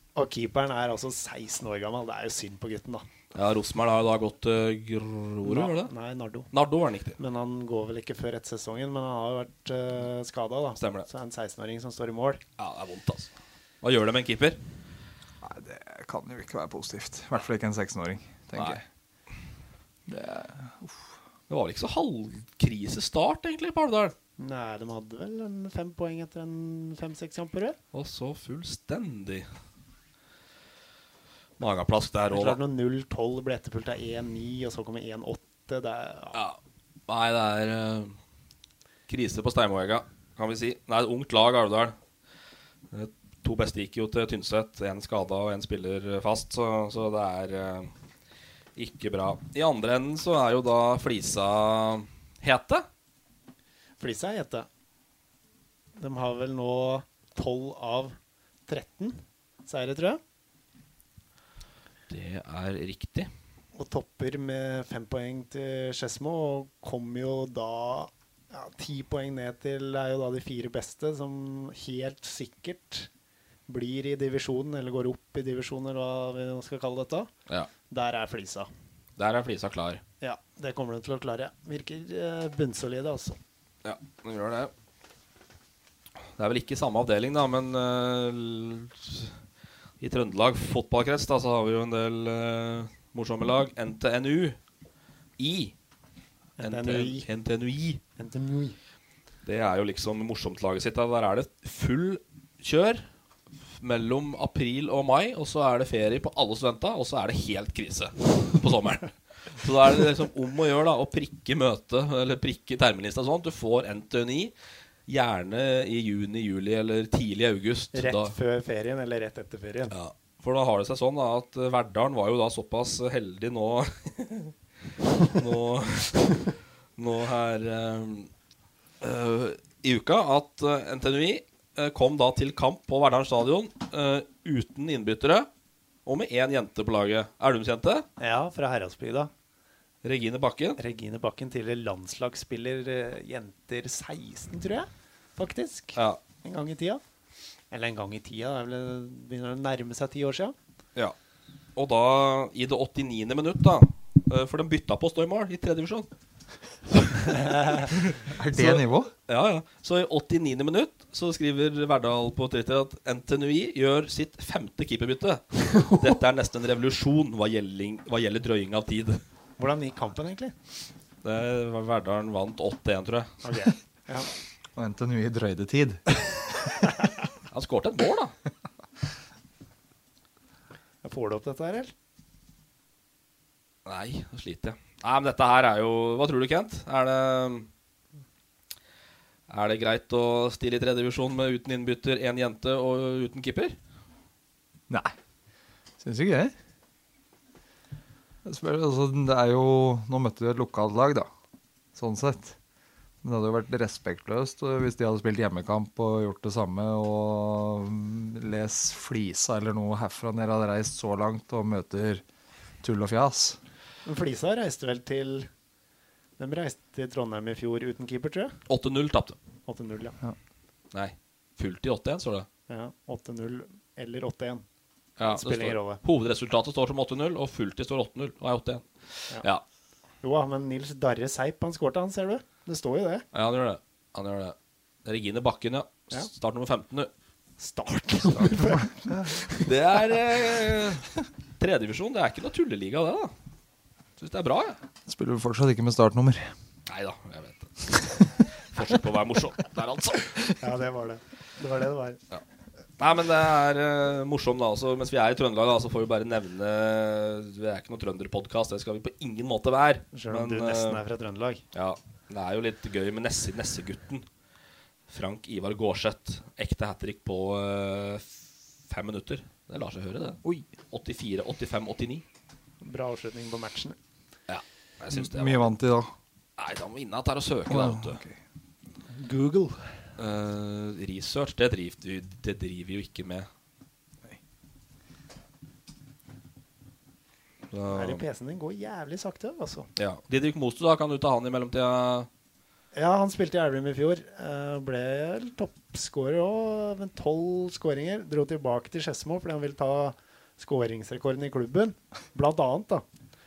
Og keeperen er altså 16 år gammel. Det er jo synd på gutten, da. Ja, Rosenborg har jo da gått uh, Grorud, var det det? Nei, Nardo. Nardo var den riktig. Men han går vel ikke før etter sesongen, men han har jo vært uh, skada, da. Stemmer det. Så er det en 16-åring som står i mål. Ja, det er vondt, altså. Hva gjør det med en keeper? Nei, det kan jo ikke være positivt. I hvert fall ikke en 16-åring, tenker Nei. Det var vel ikke så halvkrisestart, egentlig, på Alvdal? Nei, de hadde vel en fem poeng etter en fem-seks kamper, vel? Og så fullstendig mageplask der Det er òg, klart da. når 0-12 ble etterfulgt av 1-9, og så kommer 1-8. Det er Ja. Nei, det er eh, krise på Steinmoegga, kan vi si. Det er et ungt lag, Alvdal. Eh, To beste gikk jo til Tynset. Én skada og én spiller eh, fast, så, så det er eh, ikke bra. I andre enden så er jo da Flisa hete. Flisa er gjette. De har vel nå 12 av 13 seire, tror jeg. Det er riktig. Og topper med fem poeng til Skedsmo. Og kommer jo da ja, ti poeng ned til er jo da de fire beste, som helt sikkert blir i divisjonen, eller går opp i divisjonen, eller hva vi nå skal kalle dette. Ja. Der er Flisa. Der er Flisa klar. Ja, det kommer de til å klare. Virker eh, bunnsolide, altså. Ja, den gjør det. Det er vel ikke samme avdeling, da, men eh, i Trøndelag fotballkrets da, så har vi jo en del eh, morsomme lag. NTNU I. NTNUI. NTNUI. NTNUI. Det er jo liksom morsomtlaget sitt. Da. Der er det full kjør mellom april og mai, og så er det ferie på alle studenter, og så er det helt krise på sommeren. Så da er det liksom om å gjøre da, å prikke møte, eller prikke terminlista og sånt. Du får NTNI gjerne i juni, juli eller tidlig august. Rett Da- før ferien, eller rett etter ferien. ja, for da har det seg sånn da, at eh, Verdalen var jo da såpass heldig nå Nå, nå her eh, eh, i uka at eh, NTNUI eh, kom da til kamp på Verdalen stadion eh, uten innbyttere og med én jente på laget. Elvumsjente. Ja, fra Heradsbygda. Regine Bakken. Regine Bakken, tidligere landslagsspiller eh, jenter 16, tror jeg, faktisk. Ja. En gang i tida. Eller en gang i tida, det er vel, det begynner å nærme seg ti år siden. ja. Og da, i det 89. minutt, da eh, For de bytta på å stå i mål i tredje divisjon. Er det Så- nivå? Ja, ja. Så i 89. minutt så skriver Verdal på Twitter at NTNUI gjør sitt femte keeperbytte. Dette er nesten en revolusjon hva, gjelling, hva gjelder drøying av tid. Hvordan gikk kampen, egentlig? Det var Verdalen vant 8-1, tror jeg. Ok. Ja. Og NTNU i drøydetid. Han skåret et mål, da. Jeg Får du opp dette her, eller? Nei, nå sliter jeg. Nei, men dette her er jo Hva tror du, Kent? Er det er det greit å stille i tredje divisjon med uten innbytter, én jente og uten keeper? Nei. Syns ikke det. Jeg spør, altså, det er jo Nå møtte du et lokalt lag, da. Sånn sett. Men det hadde jo vært respektløst og hvis de hadde spilt hjemmekamp og gjort det samme og mm, les Flisa eller noe herfra når dere hadde reist så langt og møter tull og fjas. Men Flisa reiste vel til De reiste til Trondheim i fjor uten keeper, tror jeg. 8-0 tapte. 8-0, ja. Nei, fullt i 8-1, står det. ja 8-0 eller 8-1. Ja, det spiller ingen står- rolle. Hovedresultatet står som 8-0, og fulltid står 8-0. Og er 8-1. Ja. Ja. Jo da, men Nils Darre Seip, han skårte, han, ser du. Det står jo det. ja, han gjør det. Han gjør det. Regine Bakken, ja. Ja. Start nummer 15 nå. Start! Det er eh, tredjedivisjon. Det er ikke noe tulleliga, det, da. Syns det er bra, jeg. Spiller jo fortsatt ikke med startnummer. Nei da, jeg vet det. Fortsett på å være morsom der, altså. ja, det var det. Det var det det var. Nei, men det er eh, morsomt, da. Altså, mens vi er i Trøndelag, da, så får vi bare nevne eh, Vi er ikke noen trønderpodkast, det skal vi på ingen måte være. Sjøl om Men, du nesten eh, er fra Trøndelag. Ja, det er jo litt gøy med Nesse, Nessegutten. Frank Ivar Gårdseth. Ekte hat trick på eh, fem minutter. Det lar seg høre, det. 84, 85, 89. Bra avslutning på matchen. Ja, jeg syns det. Hvor mye vant de da? Nei, da må vi innatt her og søke, da. Å, vet du. Google. research, det driver, vi, det driver vi jo ikke med. Da- Her i PC-en din går jævlig sakte, altså. ja. Didrik Mostu, da kan du ta han i mellomtida. Ja, han spilte i Elverum i fjor. eh, Ble toppskårer òg, med tolv skåringer. Dro tilbake til Skedsmo fordi han vil ta skåringsrekorden i klubben, blant annet. da.